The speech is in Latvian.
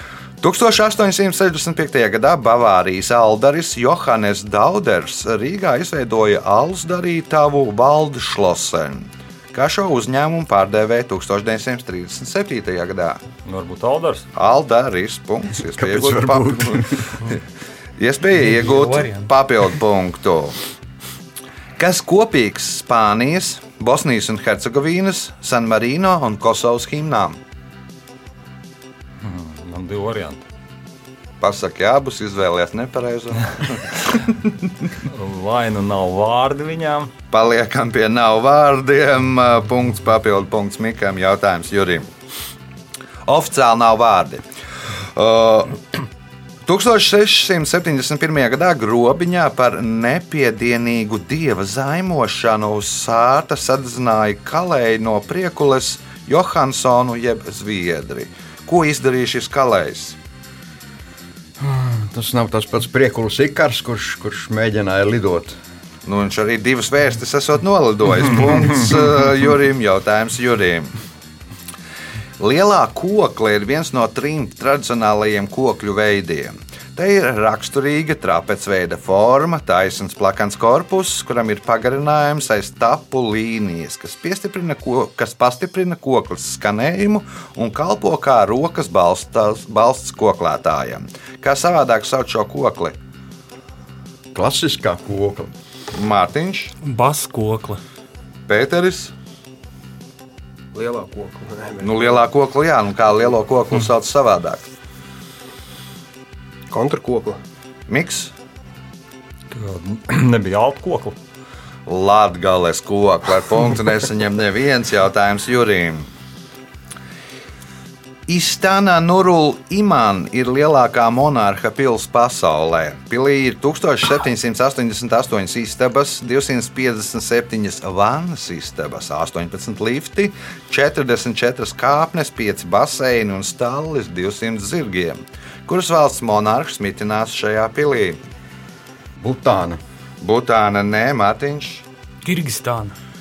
1865. gadā Bavārijas aldaris Johannes Dauders Rīgā izveidoja alus darītavu Valdšlosenu. Kā šo uzņēmumu pārdevēja 1937. gadā? Varbūt Aldars. Aldaris. Punkts. Iespēja iegūt Iespēja iegūt papildu punktu. Kas kopīgs Spānijas, Bosnijas un Hercegovīnas, San Marino un Kosovas himnām? Divi varianti. Pasaki, abus izvēlēties nepareizo. Vai nu nav vārdi viņām? Paliekam pie nav vārdiem. Punkts papildu punkts Mikam. Jautājums Jurim. Oficiāli nav vārdi. Uh, 1671. gadā grobiņā par nepiedienīgu dieva zaimošanu sārta sadedzināja kalēju no priekules Johansonu jeb Zviedri. Ko izdarīja šis kalējs? Tas nav tas pats priekulis Ikars, kurš, kurš mēģināja lidot. Nu, viņš arī divas vēstis esot nolidojis. Punkts uh, Jurim, jautājums Jurim. Lielā kokla ir viens no trim tradicionālajiem kokļu veidiem. Te ir raksturīga trapecveida forma, taisns plakans korpus, kuram ir pagarinājums aiz tapu līnijas, kas, piestiprina ko, kas pastiprina koklas skanējumu un kalpo kā rokas balstas, balsts koklētājam. Kā savādāk sauc šo kokli? Klasiskā koka. Mārtiņš, Baskokla. Pēteris. Lielā bet Nu, lielā kokla, jā, nu kā lielo koklu sauc savādāk. Kontrkokla. Miks, Nebija alta kokla. Latvijas kokla ar punktu nesaņem neviens jautājums Jurim. Istana Nurul Iman ir lielākā monarha pilsēta pasaulē. Pilī ir 1788 istabas, 257 vannas istabas, 18 lifti, 44 kāpnes, 5 baseini un stallis 200 zirgiem. Kuras valsts monarhs mitinās šajā pilī? Butāna. Butāna, nē, Mārtiņš. Kirgistāna.